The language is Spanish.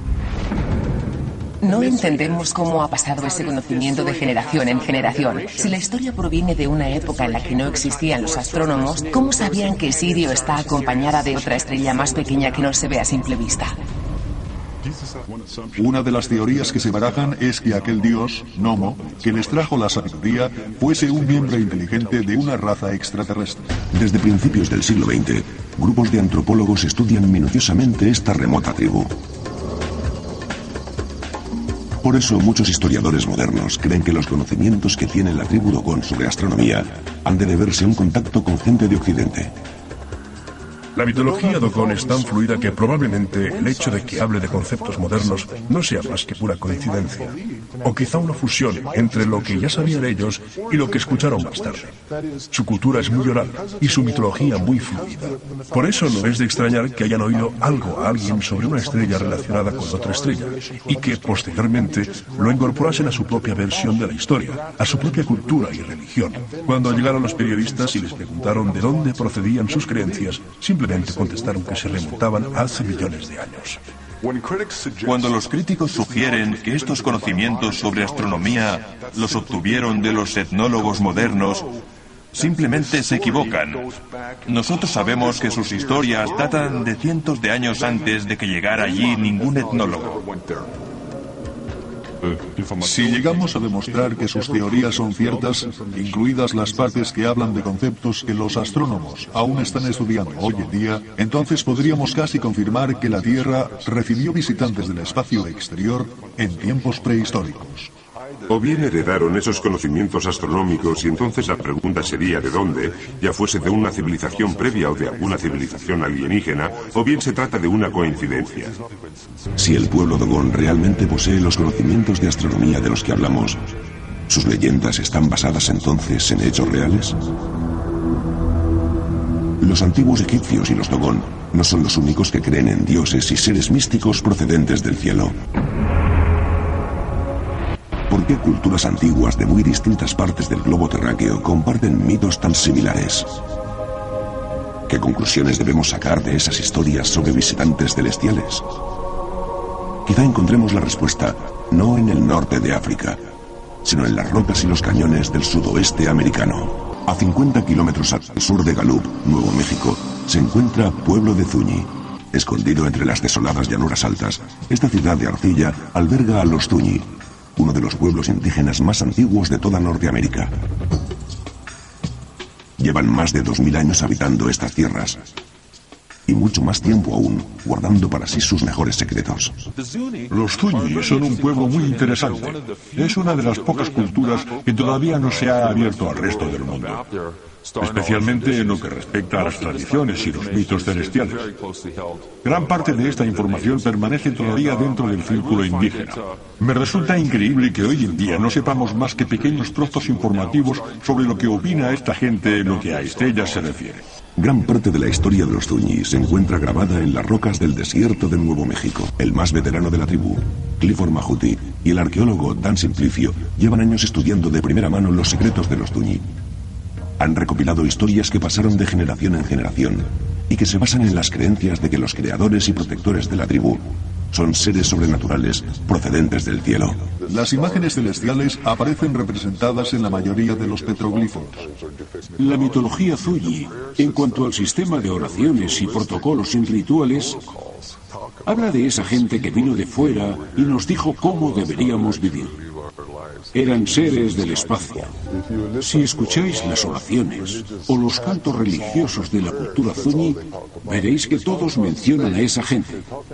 No entendemos cómo ha pasado ese conocimiento de generación en generación. Si la historia proviene de una época en la que no existían los astrónomos, ¿cómo sabían que Sirio está acompañada de otra estrella más pequeña que no se ve a simple vista? Una de las teorías que se barajan es que aquel dios, Nomo, que les trajo la sabiduría, fuese un miembro inteligente de una raza extraterrestre. Desde principios del siglo XX, grupos de antropólogos estudian minuciosamente esta remota tribu. Por eso muchos historiadores modernos creen que los conocimientos que tiene la tribu Dogon sobre astronomía han de deberse a un contacto con gente de Occidente. La mitología Dogon es tan fluida que probablemente el hecho de que hable de conceptos modernos no sea más que pura coincidencia, o quizá una fusión entre lo que ya sabían ellos y lo que escucharon más tarde. Su cultura es muy oral y su mitología muy fluida. Por eso no es de extrañar que hayan oído algo a alguien sobre una estrella relacionada con otra estrella y que posteriormente lo incorporasen a su propia versión de la historia, a su propia cultura y religión. Cuando llegaron los periodistas y les preguntaron de dónde procedían sus creencias, contestaron que se remontaban hace millones de años. Cuando los críticos sugieren que estos conocimientos sobre astronomía los obtuvieron de los etnólogos modernos, simplemente se equivocan. Nosotros sabemos que sus historias datan de cientos de años antes de que llegara allí ningún etnólogo. Si llegamos a demostrar que sus teorías son ciertas, incluidas las partes que hablan de conceptos que los astrónomos aún están estudiando hoy en día, entonces podríamos casi confirmar que la Tierra recibió visitantes del espacio exterior en tiempos prehistóricos. O bien heredaron esos conocimientos astronómicos y entonces la pregunta sería de dónde, ya fuese de una civilización previa o de alguna civilización alienígena, o bien se trata de una coincidencia. Si el pueblo Dogon realmente posee los conocimientos de astronomía de los que hablamos, ¿sus leyendas están basadas entonces en hechos reales? Los antiguos egipcios y los Dogon no son los únicos que creen en dioses y seres místicos procedentes del cielo. ¿Por qué culturas antiguas de muy distintas partes del globo terráqueo comparten mitos tan similares? ¿Qué conclusiones debemos sacar de esas historias sobre visitantes celestiales? Quizá encontremos la respuesta no en el norte de África, sino en las rocas y los cañones del sudoeste americano. A 50 kilómetros al sur de Gallup, Nuevo México, se encuentra Pueblo de Zuñi. Escondido entre las desoladas llanuras altas, esta ciudad de arcilla alberga a los Zuñi, uno de los pueblos indígenas más antiguos de toda Norteamérica. Llevan más de 2.000 años habitando estas tierras. y mucho más tiempo aún, guardando para sí sus mejores secretos. Los Zuni son un pueblo muy interesante. Es una de las pocas culturas que todavía no se ha abierto al resto del mundo especialmente en lo que respecta a las tradiciones y los mitos celestiales. Gran parte de esta información permanece todavía dentro del círculo indígena. Me resulta increíble que hoy en día no sepamos más que pequeños trozos informativos sobre lo que opina esta gente en lo que a estrellas se refiere. Gran parte de la historia de los Zuñi se encuentra grabada en las rocas del desierto de Nuevo México. El más veterano de la tribu, Clifford Mahuti, y el arqueólogo Dan Simplicio llevan años estudiando de primera mano los secretos de los Zuñi han recopilado historias que pasaron de generación en generación y que se basan en las creencias de que los creadores y protectores de la tribu son seres sobrenaturales procedentes del cielo. Las imágenes celestiales aparecen representadas en la mayoría de los petroglifos. La mitología Zuyi, en cuanto al sistema de oraciones y protocolos y rituales, habla de esa gente que vino de fuera y nos dijo cómo deberíamos vivir eran seres del espacio. Si escucháis las oraciones o los cantos religiosos de la cultura Zuni, veréis que todos mencionan a esa gente.